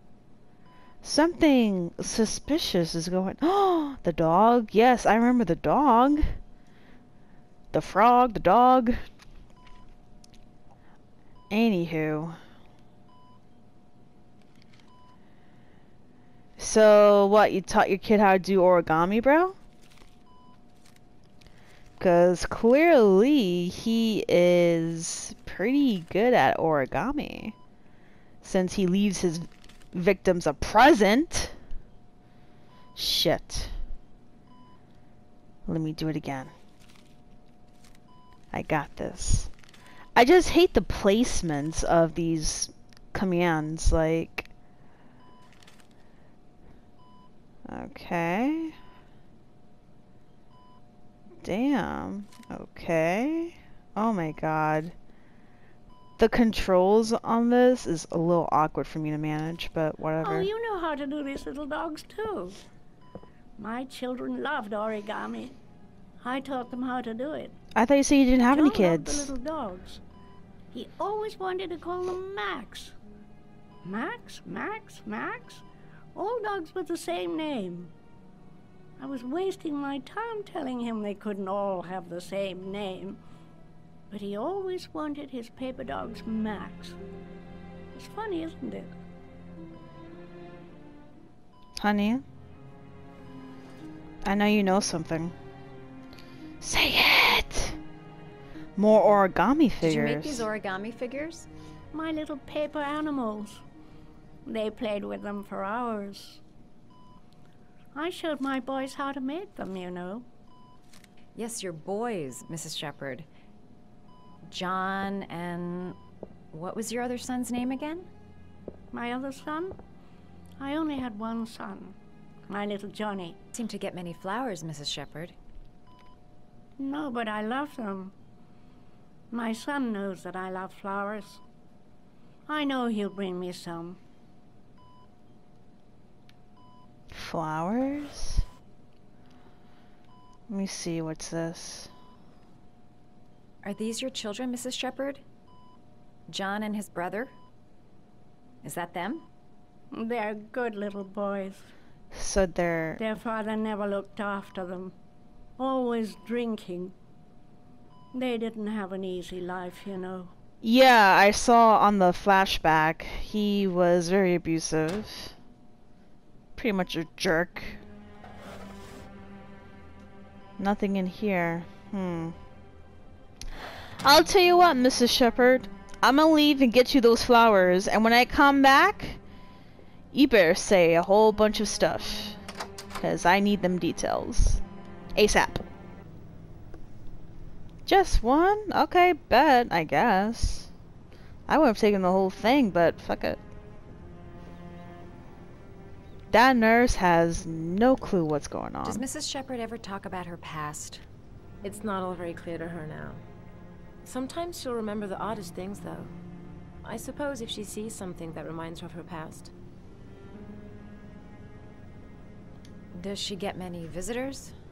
Something suspicious is going. Oh, the dog. Yes, I remember the dog. The frog, the dog. Anywho. So, what, you taught your kid how to do origami, bro? Because clearly he is pretty good at origami. Since he leaves his victims a present. Shit. Let me do it again. I got this. I just hate the placements of these commands. Like, okay. Damn. Okay. Oh my god. The controls on this is a little awkward for me to manage, but whatever. Oh, you know how to do these little dogs too. My children loved origami. I taught them how to do it. I thought you said you didn't have any John loved kids. The little dogs. He always wanted to call them Max. Max, Max, Max. All dogs with the same name. I was wasting my time telling him they couldn't all have the same name. But he always wanted his paper dogs Max. It's funny, isn't it? Honey, I know you know something. Say it! More origami figures. Did you make these origami figures? My little paper animals. They played with them for hours. I showed my boys how to make them, you know. Yes, your boys, Mrs. Sheppard. John and. What was your other son's name again? My other son? I only had one son, my little Johnny. Seem to get many flowers, Mrs. Sheppard. No, but I love them. My son knows that I love flowers. I know he'll bring me some. Flowers? Let me see, what's this? Are these your children, Mrs. Sheppard? John and his brother? Is that them? They're good little boys. So they're. Their father never looked after them, always drinking. They didn't have an easy life, you know. Yeah, I saw on the flashback he was very abusive. Pretty much a jerk. Nothing in here. Hmm. I'll tell you what, Mrs. Sheppard. I'm gonna leave and get you those flowers, and when I come back, you better say a whole bunch of stuff. Because I need them details. ASAP. Just one? Okay, bet, I guess. I would have taken the whole thing, but fuck it. That nurse has no clue what's going on. Does Mrs. Sheppard ever talk about her past? It's not all very clear to her now. Sometimes she'll remember the oddest things, though. I suppose if she sees something that reminds her of her past. Does she get many visitors?